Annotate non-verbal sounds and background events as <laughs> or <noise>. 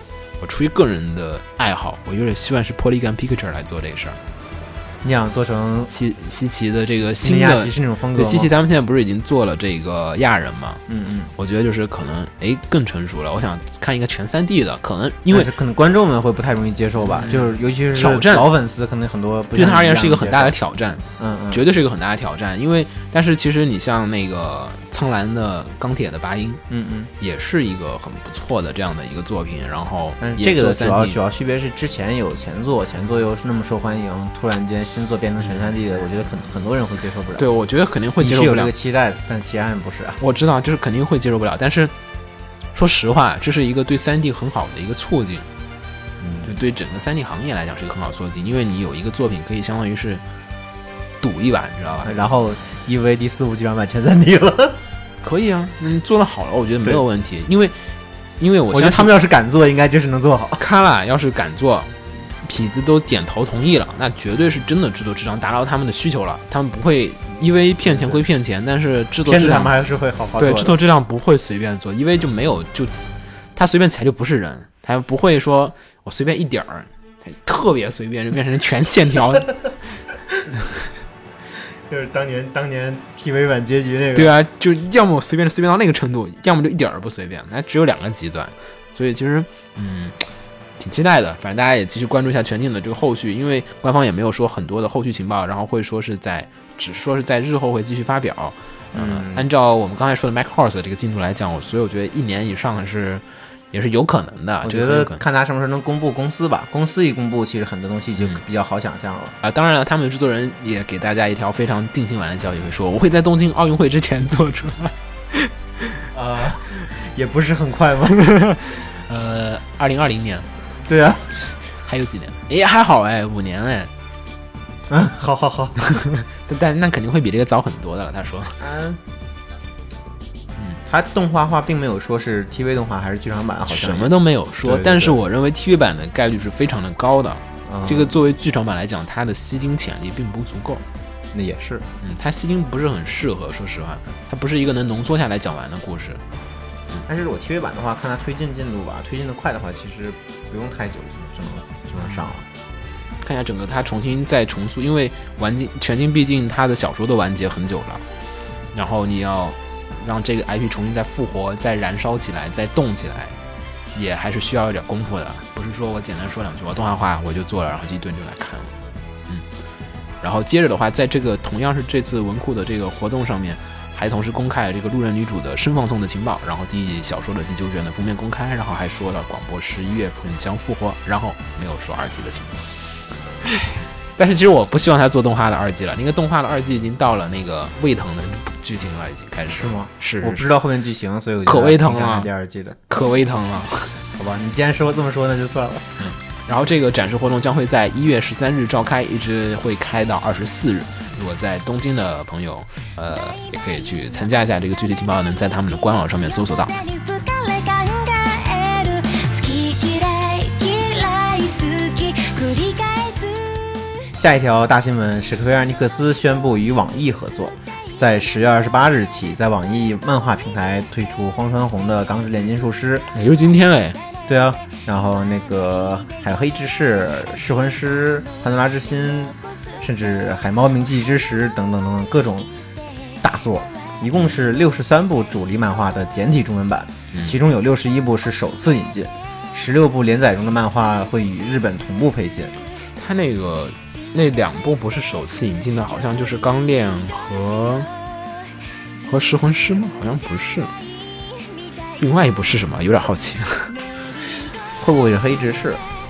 我出于个人的爱好，我有点希望是 Polygon Picture 来做这个事儿。你想做成西西奇的这个新新亚骑的，士那种风格对吗？西奇他们现在不是已经做了这个亚人嘛？嗯嗯，我觉得就是可能哎更成熟了。我想看一个全三 D 的，可能因为嗯但是可能观众们会不太容易接受吧，就是尤其是挑战老粉丝，可能很多不对像他你而言样是一个很大的接挑战，受，嗯嗯，绝对是一个很大的挑战。因为但是其实你像那个苍蓝的钢铁的拔音，嗯嗯。也是一个很不错的这样的一个作品，然后但是也这做个的主 3D 要主要区别是之前有前作，前作又是那么受欢迎，突然间新作变成全三 D 的，我觉得很很多人会接受不了。对，我觉得肯定会你接是受不有这了个。期待，但其他人不是啊。我知道，就是肯定会接受不了。但是说实话，这是一个对3 D 很好的一个促进，就嗯，对整个3 D 行业来讲是一个很好的促进，因为你有一个作品可以相当于是赌一把，你知道吧？然后 EVA 第四部居然版全三 D 了，可以啊，嗯，做的好了，我觉得没对有问题，因为因为我我觉相得信他们要是敢做，应该就是能做好。卡拉要是敢做。痞子都点头同意了，那绝对是真的制作质量达到他们的需求了。他们不会因为骗钱归骗钱，但是制作片质子他量们还是会好好做对，的。制作质量不会随便做，因为就没有就他随便裁就不是人，他不会说我随便一点儿，他特别随便就变成全线条，就是当年当年 TV 版结局那个，对啊，就要么随便随便到那个程度，要么就一点儿不随便，那只有两个极端，所以其实嗯。挺期待的，反正大家也继续关注一下全境的这个后续，因为官方也没有说很多的后续情报，然后会说是在只说是在日后会继续发表。嗯，按照我们刚才说的 Mac Horse 的这个进度来讲，我所以我觉得一年以上是也是有可能的。我这觉个很有得可能看他什么时候能公布公司吧。公司一公布，其实很多东西就嗯比较好想象了。啊，当然了，他们的制作人也给大家一条非常定心丸的消息，会说我会在东京奥运会之前做出来。呃， <laughs> 也不是很快吗？呃，二零二零年 <laughs> 对啊，还有几年？哎，还好哎，五年哎，嗯，好好好，但但那肯定会比这个早很多的了。他 <laughs> 说，嗯。他动画化并没有说是 TV 动画还是剧场版，好像什么都没有说，对对但是对我认为 TV 版的概率是非常的高的。嗯这个作为剧场版来讲，它的吸金潜力并不足够。那也是，嗯，它吸金不是很适合，说实话，它不是一个能浓缩下来讲完的故事。但是如果 TV 版的话，看它推进进度吧，推进的快的话，其实不用太久就能就能上了。看一下整个它重新再重塑，因为完结全境毕竟它的小说都完结很久了，然后你要让这个 IP 重新再复活、再燃烧起来、再动起来，也还是需要一点功夫的。不是说我简单说两句，我动画化我就做了，然后就一顿就来看了，嗯。然后接着的话，在这个同样是这次文库的这个活动上面，还同时公开了这个路人女主的深放送的情报，然后第小说的第九卷的封面公开，然后还说了广播十一月份将复活，然后没有说二季的情报。但是其实我不希望他做动画的二季了，那个动画的二季已经到了那个胃疼的剧情了，已经开始是吗？是我不知道后面剧情，所以我可觉得胃疼挺想看了啊第二季的，可胃疼了。好吧？你既然说这么说，那就算了。然后这个展示活动将会在一月十三日召开，一直会开到二十四日。如果在东京的朋友，呃，也可以去参加一下这个具体情报，能在他们的官网上面搜索到。風に吹かれ考える好き嫌い嫌い好き繰り返す下一条大新闻，史克威尔尼克斯宣布与网易合作。在十月二十八日起，在网易漫画平台推出荒川弘的《钢之炼金术师》。也哎就是今天嘞，对啊，然后那个海黑之士、噬魂师、潘多拉之心，甚至海猫铭记之石等等等等各种大作，一共是六十三部主力漫画的简体中文版，嗯其中有六十一部是首次引进，十六部连载中的漫画会与日本同步配信。他那个那两部不是首次引进的，好像就是《钢炼》和和《噬魂师》吗？好像不是。另外一部是什么？有点好奇，会不会是黑执事？